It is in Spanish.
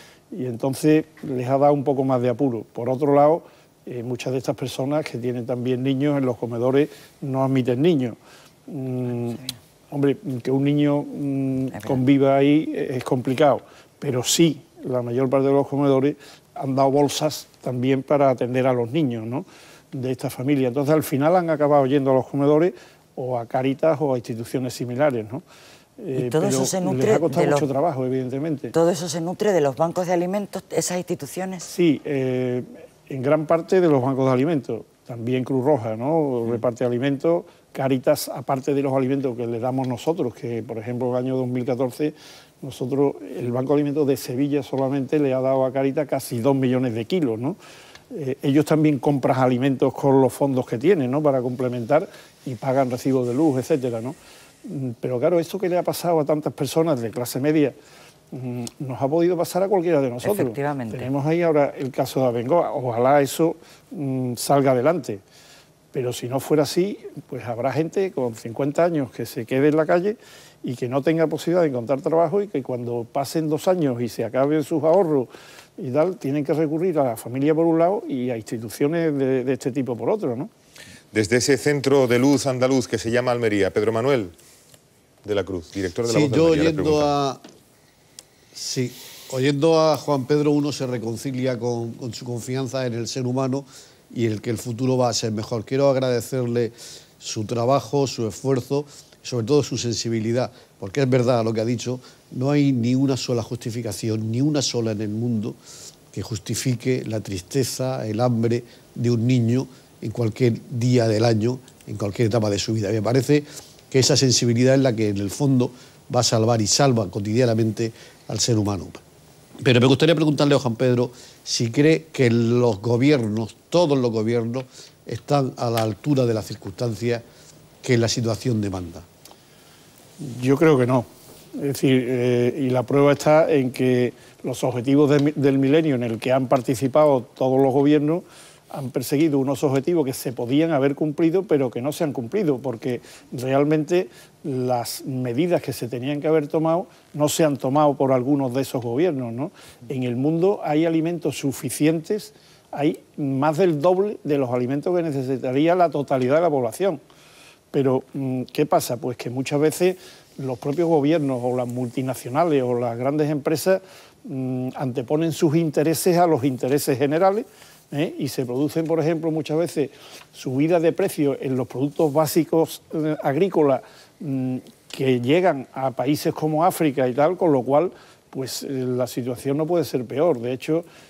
Y entonces les ha dado un poco más de apuro. Por otro lado, eh, muchas de estas personas que tienen también niños en los comedores no admiten niños. Mm, hombre, que un niño mm, conviva ahí es complicado, pero sí, la mayor parte de los comedores han dado bolsas también para atender a los niños ¿no? de esta familia. Entonces, al final han acabado yendo a los comedores o a Caritas o a instituciones similares. ¿no? Y eh, todo eso se nutre ha costado mucho trabajo, evidentemente. ¿Todo eso se nutre de los bancos de alimentos, esas instituciones? Sí, eh, en gran parte de los bancos de alimentos. También Cruz Roja, ¿no? Reparte alimentos. Caritas, aparte de los alimentos que le damos nosotros, que por ejemplo en el año 2014 nosotros, el Banco de Alimentos de Sevilla solamente le ha dado a Caritas casi dos millones de kilos, ¿no? Eh, ellos también compran alimentos con los fondos que tienen, ¿no? Para complementar y pagan recibos de luz, etcétera, ¿no? Mm, pero claro, esto que le ha pasado a tantas personas de clase media mm, nos ha podido pasar a cualquiera de nosotros. Efectivamente. Tenemos ahí ahora el caso de Abengoa. Ojalá eso mm, salga adelante. Pero si no fuera así, pues habrá gente con 50 años que se quede en la calle y que no tenga posibilidad de encontrar trabajo y que cuando pasen dos años y se acaben sus ahorros y tal, tienen que recurrir a la familia por un lado y a instituciones de, de este tipo por otro, ¿no? Desde ese centro de luz andaluz que se llama Almería, Pedro Manuel de la Cruz, director de la sí, yo oyendo a Sí, oyendo a Juan Pedro uno se reconcilia con, su confianza en el ser humano y el que el futuro va a ser mejor. Quiero agradecerle su trabajo, su esfuerzo, sobre todo su sensibilidad, porque es verdad lo que ha dicho, no hay ni una sola justificación, ni una sola en el mundo que justifique la tristeza, el hambre de un niño en cualquier día del año, en cualquier etapa de su vida. Me parece que esa sensibilidad es la que en el fondo va a salvar y salva cotidianamente al ser humano. Pero me gustaría preguntarle a Juan Pedro si cree que los gobiernos, todos los gobiernos, están a la altura de las circunstancias que la situación demanda. Yo creo que no. Es decir, eh, y la prueba está en que los objetivos del milenio en el que han participado todos los gobiernos han perseguido unos objetivos que se podían haber cumplido, pero que no se han cumplido, porque realmente las medidas que se tenían que haber tomado no se han tomado por algunos de esos gobiernos. ¿no? En el mundo hay alimentos suficientes, hay más del doble de los alimentos que necesitaría la totalidad de la población. Pero, mm, ¿qué pasa? Pues que muchas veces los propios gobiernos o las multinacionales o las grandes empresas mm, anteponen sus intereses a los intereses generales ¿eh? y se producen, por ejemplo, muchas veces subidas de precios en los productos básicos eh, agrícolas mm, que llegan a países como África y tal, con lo cual pues eh, la situación no puede ser peor. De hecho,